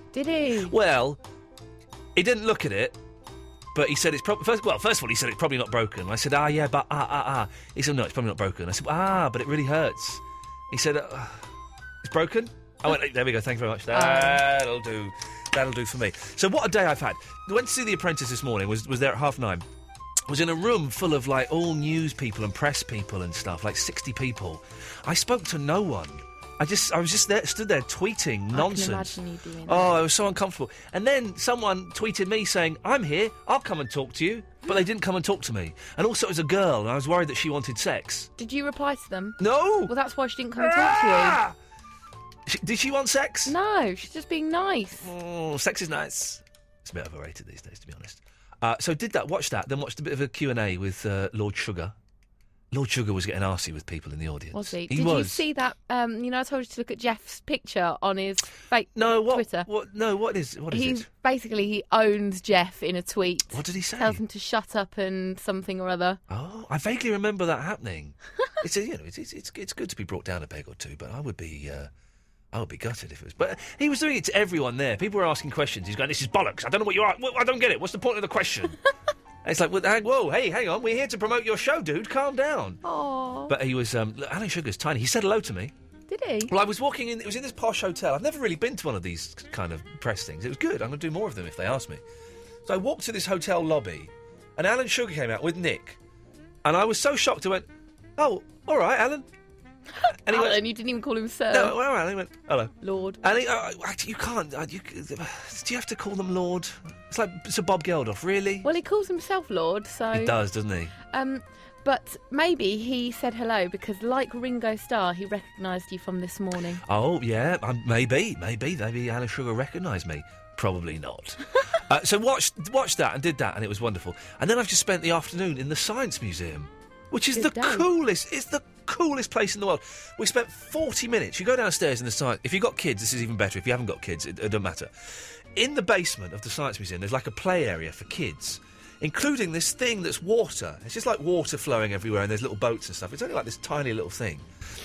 Did he? Well, he didn't look at it, but he said it's probably first. Well, first of all, he said it's probably not broken. I said, ah, yeah, but ah, ah, ah. He said, no, it's probably not broken. I said, ah, but it really hurts. He said, uh, it's broken. I went, there we go. Thank you very much. That'll do. That'll do for me. So what a day I've had. Went to see The Apprentice this morning. Was was there at half nine. Was in a room full of like all news people and press people and stuff, like sixty people. I spoke to no one. I just I was just there, stood there tweeting nonsense. imagine you doing Oh, it was so uncomfortable. And then someone tweeted me saying, I'm here, I'll come and talk to you. But they didn't come and talk to me. And also, it was a girl, and I was worried that she wanted sex. Did you reply to them? No! Well, that's why she didn't come and talk to Sh- Did she want sex? you. No, she's just being nice. Oh, sex is nice. It's a bit overrated these days, to be honest. Uh, so did that, watched that, then watched a bit of a Q&A with uh, Lord Sugar. Lord Sugar was getting arsy with people in the audience. Was he? Did was. you see that? Um, you know, I told you to look at Jeff's picture on his fa- No, what? Twitter. What? No, what is? What is He's it? basically he owns Jeff in a tweet. What did he say? Tells him to shut up and something or other. Oh, I vaguely remember that happening. it's a, you know, it's, it's it's it's good to be brought down a peg or two, but I would be. Uh, I would be gutted if it was. But he was doing it to everyone there. People were asking questions. He's going, "This is bollocks. I don't know what you are. Well, I don't get it. What's the point of the question?" And it's like, well, hang, "Whoa, hey, hang on. We're here to promote your show, dude. Calm down." Oh, But he was. Um, look, Alan Sugar's tiny. He said hello to me. did he? Well, I was walking in. It was in this posh hotel. I've never really been to one of these kind of press things. It was good. I'm going to do more of them if they ask me. So I walked to this hotel lobby, and Alan Sugar came out with Nick, and I was so shocked. I went, "Oh, all right, Alan." And he Alan, went, you didn't even call him sir. "No, all right, Alan." He went, "Hello." Lord. And he, uh, actually, you can't. Uh, you, do you have to call them Lord? It's like Sir Bob Geldof, really. Well, he calls himself Lord, so. He does, doesn't he? Um, but maybe he said hello because, like Ringo Starr, he recognised you from this morning. Oh, yeah, um, maybe, maybe, maybe Alan Sugar recognised me. Probably not. uh, so watch, watch that and did that, and it was wonderful. And then I've just spent the afternoon in the Science Museum, which is Good the day. coolest. It's the coolest place in the world. We spent 40 minutes. You go downstairs in the science. If you've got kids, this is even better. If you haven't got kids, it, it doesn't matter. In the basement of the Science Museum, there's like a play area for kids. Including this thing that's water. It's just like water flowing everywhere, and there's little boats and stuff. It's only like this tiny little thing.